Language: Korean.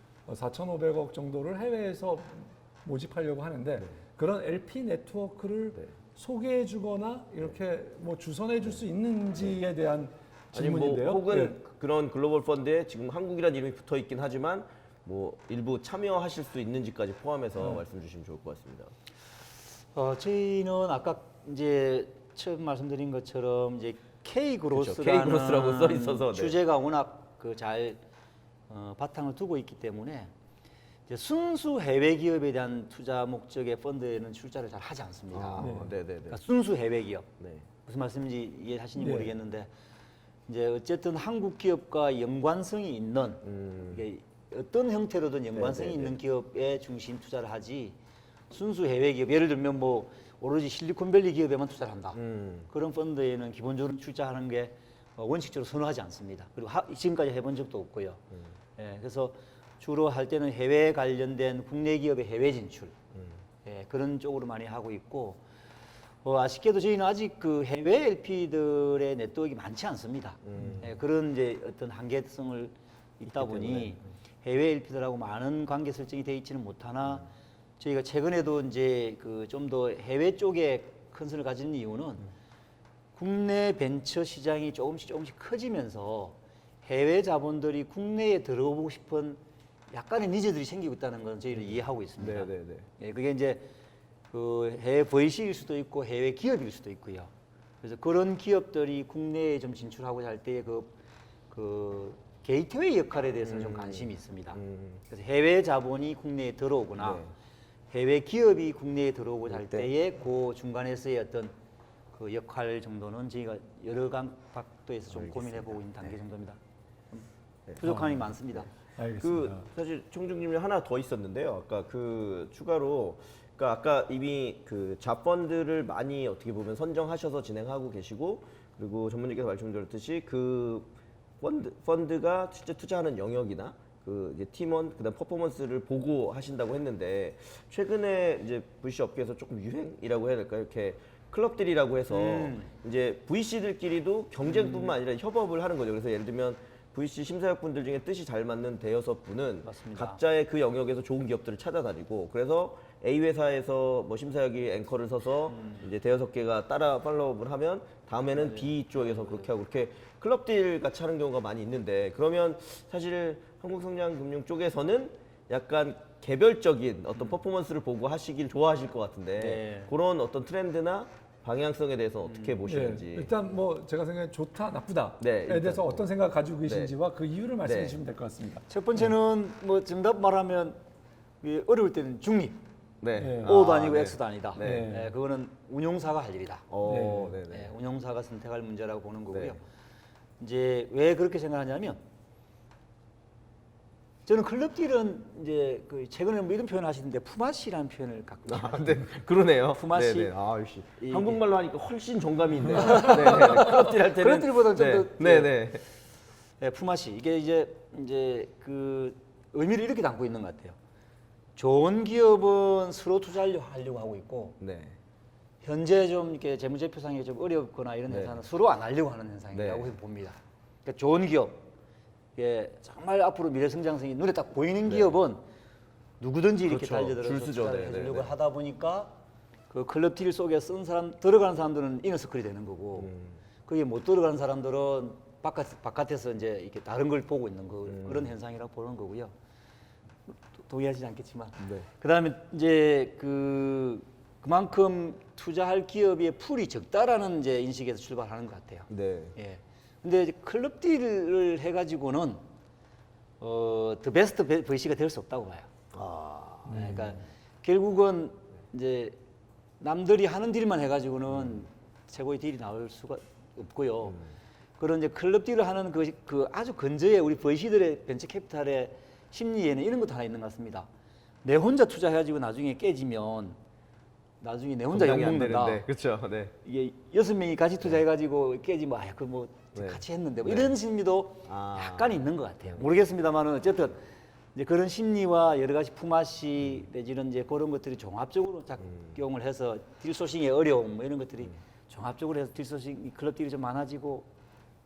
어, 4,500억 정도를 해외에서 모집하려고 하는데 그런 LP 네트워크를 네. 소개해주거나 이렇게 뭐 주선해줄 수 있는지에 대한 아니 뭐 질문인데요. 혹은 예. 그런 글로벌 펀드에 지금 한국이라는 이름이 붙어 있긴 하지만 뭐 일부 참여하실 수 있는지까지 포함해서 네. 말씀 주시면 좋을 것 같습니다. 어, 저희는 아까 이제 처음 말씀드린 것처럼 이제 K 그로스라는 K 그로스라고 써 있어서, 네. 주제가 워낙 그 잘 어, 바탕을 두고 있기 때문에 이제 순수 해외 기업에 대한 투자 목적의 펀드에는 출자를 잘 하지 않습니다. 아, 네. 네, 네, 네. 그러니까 순수 해외 기업 네. 무슨 말씀인지 이해하시는지 네. 모르겠는데 이제 어쨌든 한국 기업과 연관성이 있는 음. 이게 어떤 형태로든 연관성이 네, 네, 있는 기업에 중심 투자를 하지 순수 해외 기업 예를 들면 뭐 오로지 실리콘밸리 기업에만 투자를 한다 음. 그런 펀드에는 기본적으로 출자하는 게 어, 원칙적으로 선호하지 않습니다 그리고 하- 지금까지 해본 적도 없고요 음. 예, 그래서 주로 할 때는 해외 관련된 국내 기업의 해외 진출 음. 예, 그런 쪽으로 많이 하고 있고 어, 아쉽게도 저희는 아직 그 해외 LP들의 네트워크가 많지 않습니다. 음. 예, 그런 이제 어떤 한계성을 있다 보니 때문에. 해외 LP들하고 많은 관계 설정이 되어 있지는 못하나 저희가 최근에도 이제 그 좀 더 해외 쪽에 컨선을 가지는 이유는 국내 벤처 시장이 조금씩 조금씩 커지면서 해외 자본들이 국내에 들어오고 싶은 약간의 니즈들이 생기고 있다는 건 저희는 이해하고 있습니다. 네, 네, 네. 예, 그게 이제 그 해외 VC일 수도 있고 해외 기업일 수도 있고요. 그래서 그런 기업들이 국내에 좀 진출하고자 할 때의 그, 그 게이트웨이 역할에 대해서는 좀 관심이 있습니다. 음. 그래서 해외 자본이 국내에 들어오거나 네. 해외 기업이 국내에 들어오고자 할 때. 때에 그 중간에서의 어떤 그 역할 정도는 저희가 여러 강 각도에서 좀 고민해 보고 있는 단계 정도입니다. 좀 부족함이 많습니다. 알겠습니다. 그 사실 총중님이 하나 더 있었는데요. 아까 그 추가로 그러니까 아까 이미 그 자펀드를 많이 어떻게 보면 선정하셔서 진행하고 계시고 그리고 전문님께서 말씀드렸듯이 그 펀드 펀드가 실제 투자하는 영역이나 그 이제 팀원 그다음 퍼포먼스를 보고 하신다고 했는데 최근에 이제 VC 업계에서 조금 유행이라고 해야 될까요? 이렇게 클럽들이라고 해서 음. 이제 VC들끼리도 경쟁뿐만 아니라 협업을 하는 거죠. 그래서 예를 들면 VC 심사역 분들 중에 뜻이 잘 맞는 대여섯 분은 맞습니다. 각자의 그 영역에서 좋은 기업들을 찾아다니고 그래서 A 회사에서 뭐 심사역이 앵커를 서서 음. 이제 대여섯 개가 따라 팔로우업을 하면 다음에는 B 쪽에서 그렇게 하고 그렇게 클럽 딜 같이 하는 경우가 많이 있는데 그러면 사실 한국성장금융 쪽에서는 약간 개별적인 어떤 퍼포먼스를 보고 하시길 좋아하실 것 같은데 네. 그런 어떤 트렌드나 방향성에 대해서 어떻게 보시는지 예, 일단 뭐 제가 생각에 좋다 나쁘다에 네, 일단 대해서 뭐. 어떤 생각 가지고 계신지와 그 이유를 말씀해 네. 주시면 될 것 같습니다. 첫 번째는 뭐 정답 말하면 이 어려울 때는 중립, 네. 네. O도 아, 아니고 네. X도 아니다. 네. 네, 그거는 운용사가 할 일이다. 어, 네. 네, 네. 운용사가 선택할 문제라고 보는 거고요. 네. 이제 왜 그렇게 생각하냐면 저는 클럽딜은 이제 그 최근에 뭐 이런 표현을 하시는데 품앗이라는 표현을 갖고 있어요. 아, 네, 그러네요. 품앗이. 네, 네. 아, 역시 이- 한국말로 하니까 훨씬 정감이 있네요. 네, 네. 클럽딜 할 때는 클럽딜보다 좀 네. 더- 네, 네. 네, 품앗이 이게 이제 이제 그 의미를 이렇게 담고 있는 것 같아요. 좋은 기업은 서로 투자하려고 하려고 하고 있고 네. 현재 좀 이렇게 재무제표상에 좀 어렵거나 이런 네. 회사는 서로 안 하려고 하는 현상이라고 네. 봅니다. 그러니까 좋은 기업, 예, 정말 앞으로 미래 성장성이 눈에 딱 보이는 네. 기업은 누구든지 이렇게 그렇죠. 달려들어서 줄 서죠. 투자를 네, 네, 해주려고 네. 하다 보니까 그 클럽 딜 속에 쓴 사람 들어가는 사람들은 이너서클이 되는 거고 음. 거기에 못 들어가는 사람들은 바깥 바깥에서 이제 이렇게 다른 걸 보고 있는 거 음. 그런 현상이라고 보는 거고요. 도- 동의하지 않겠지만 네. 그다음에 이제 그 그만큼 투자할 기업의 풀이 적다라는 이제 인식에서 출발하는 것 같아요. 네. 예. 근데 클럽 딜을 해가지고는 어, 더 베스트 VC가 될 수 없다고 봐요. 아. 네, 그러니까 결국은 이제 남들이 하는 딜만 해가지고는 최고의 딜이 나올 수가 없고요. 그런 이제 클럽 딜을 하는 그, 그 아주 근저에 우리 VC들의 벤처 캐피탈의 심리에는 이런 것도 하나 있는 것 같습니다. 내 혼자 투자해가지고 나중에 깨지면 나중에 내 혼자 안 먹는다. 그렇죠. 네. 이게 여섯 명이 같이 투자해가지고 깨지면 아, 그뭐 네. 같이 했는데 뭐 네. 이런 심리도 아. 약간 있는 것 같아요. 모르겠습니다만은 어쨌든 이제 그런 심리와 여러 가지 품앗이 내지는 이제 그런 것들이 종합적으로 작용을 해서 딜 소싱의 어려움 뭐 이런 것들이 음. 종합적으로 해서 딜 소싱 클럽들이 좀 많아지고